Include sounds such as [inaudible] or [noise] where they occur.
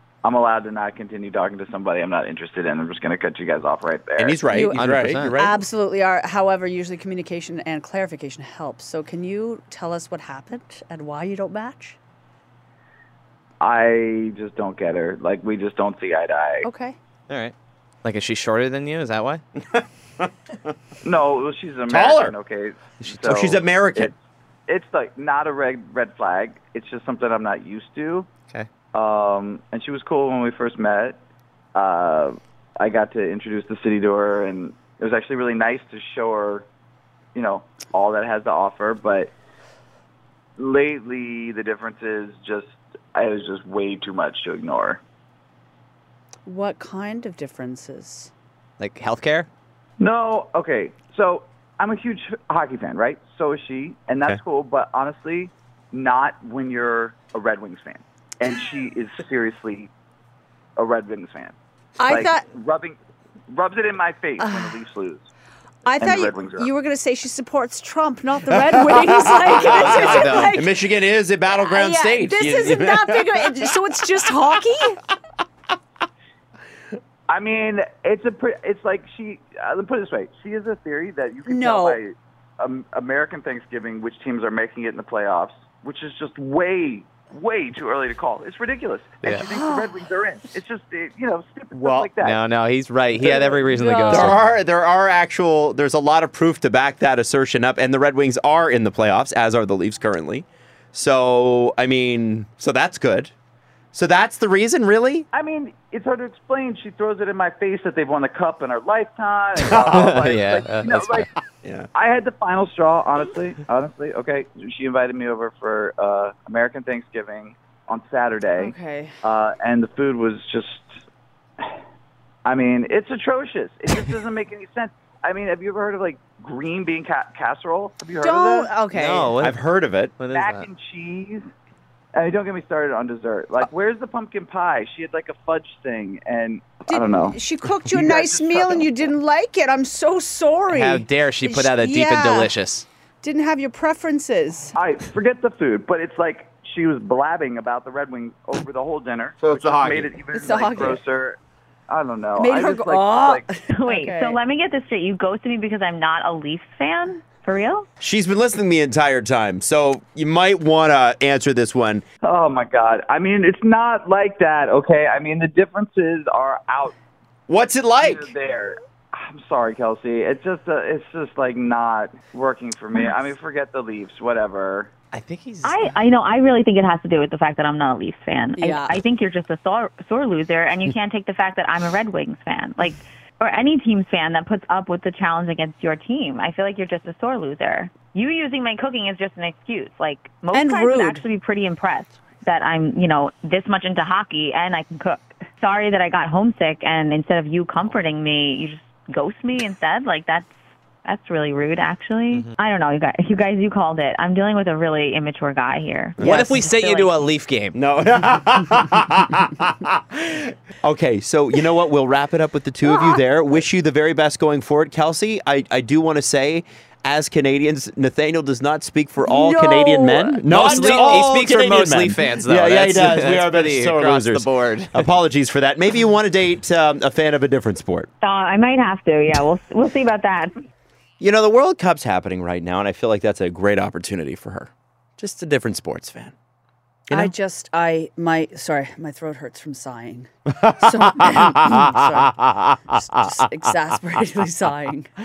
I'm allowed to not continue talking to somebody I'm not interested in. I'm just gonna cut you guys off right there. And he's right. You- he's right. 100%. You're right. Absolutely are. However, usually communication and clarification helps. So, can you tell us what happened and why you don't match? I just don't get her. Like, we just don't see eye to eye. Okay. All right. Like, is she shorter than you? Is that [laughs] why? No, well, she's American. Taller. Okay. Oh, she's [laughs] American. It's like not a red red flag. It's just something I'm not used to. Okay. Um, and she was cool when we first met. Uh, I got to introduce the city to her, and it was actually really nice to show her, you know, all that it has to offer. But lately, the difference is just it was just way too much to ignore. What kind of differences? Like healthcare? No, okay. So I'm a huge hockey fan, right? So is she, and that's Okay. cool. But honestly, not when you're a Red Wings fan. And she is seriously a Red Wings fan. I Like, thought rubbing rubs it in my face when the Leafs lose. I the thought Red Wings are you, up. you were going to say she supports Trump, not [laughs] the Red Wings. like, [laughs] it's just Though, like- and Michigan is a battleground Yeah, state. This You- isn't that [laughs] big. Of, so it's just hockey. I mean, it's a pre- it's like she. Uh, let me put it this way: she is a theory that you can No. tell by um, American Thanksgiving which teams are making it in the playoffs, which is just way, way too early to call. It's ridiculous, and she thinks the Red Wings are in. It's just it, you know stupid Well, stuff like that. No, no, he's right. He had every reason to go. No. There Sorry. are there are actual there's a lot of proof to back that assertion up, and the Red Wings are in the playoffs, as are the Leafs currently. So I mean, so that's good. So that's the reason, really. I mean, it's hard to explain. She throws it in my face that they've won the cup in our lifetime. [laughs] And blah, blah, blah. Yeah, Like, uh, you know, that's like, Yeah. I had the final straw, honestly. Honestly, okay. She invited me over for uh, American Thanksgiving on Saturday. Okay. Uh, and the food was just, I mean, it's atrocious. It just doesn't make any sense. I mean, have you ever heard of like green bean ca- casserole? Have you heard of Don't. uh, that? Okay. No, what, I've heard of it. what is Mac that? and cheese. I mean, don't get me started on dessert. Uh, Like, where's the pumpkin pie? She had like a fudge thing, and I don't know. She cooked you a You guys nice just meal suck. and you didn't like it. I'm so sorry. How dare she put out a deep and Yeah. delicious? Didn't have your preferences. I forget the food, but it's like she was blabbing about the Red Wings over the whole dinner. So it's which a hockey. Made it even It's a like, hockey. grosser. I don't know. Made I her just, go, like, "Ah." like, Wait, Okay. so let me get this straight. You ghosted me because I'm not a Leafs fan? For real? She's been listening the entire time, so you might want to answer this one. oh my god. I mean, it's not like that. Okay. I mean, the differences are out What's it like? there. I'm sorry, Kelsey. It's just uh, it's just like not working for me. I mean, forget the Leafs, whatever. I think he's. I, I know. I really think it has to do with the fact that I'm not a Leafs fan. Yeah. I, I think you're just a sore, sore loser, and you can't take the fact that I'm a Red Wings fan, like, or any team's fan that puts up with the challenge against your team. I feel like you're just a sore loser. You using my cooking is just an excuse. Like most And guys would rude. actually be pretty impressed that I'm, you know, this much into hockey and I can cook. Sorry that I got homesick, and instead of you comforting me, you just ghost me instead. Like that's that's really rude, actually. Mm-hmm. I don't know, you guys. You guys, you called it. I'm dealing with a really immature guy here. what if we sent you to a Leaf game? No. [laughs] okay, so you know what? We'll wrap it up with the two of you there. Wish you the very best going forward. Kelsey, I, I do want to say, as Canadians, Nathaniel does not speak for all No. Canadian men. Not Mostly- all he speaks for Canadian mostly men. fans, though. Yeah, yeah, he That's- does. we that's are pretty pretty sore across the losers. board. Apologies for that. Maybe you want to date um, a fan of a different sport. Uh, I might have to. Yeah, we'll we'll see about that. You know, the World Cup's happening right now, and I feel like that's a great opportunity for her. Just a different sports fan. I just, I, my, sorry, my throat hurts from sighing. So, [laughs] sorry. Just, just exasperatedly sighing.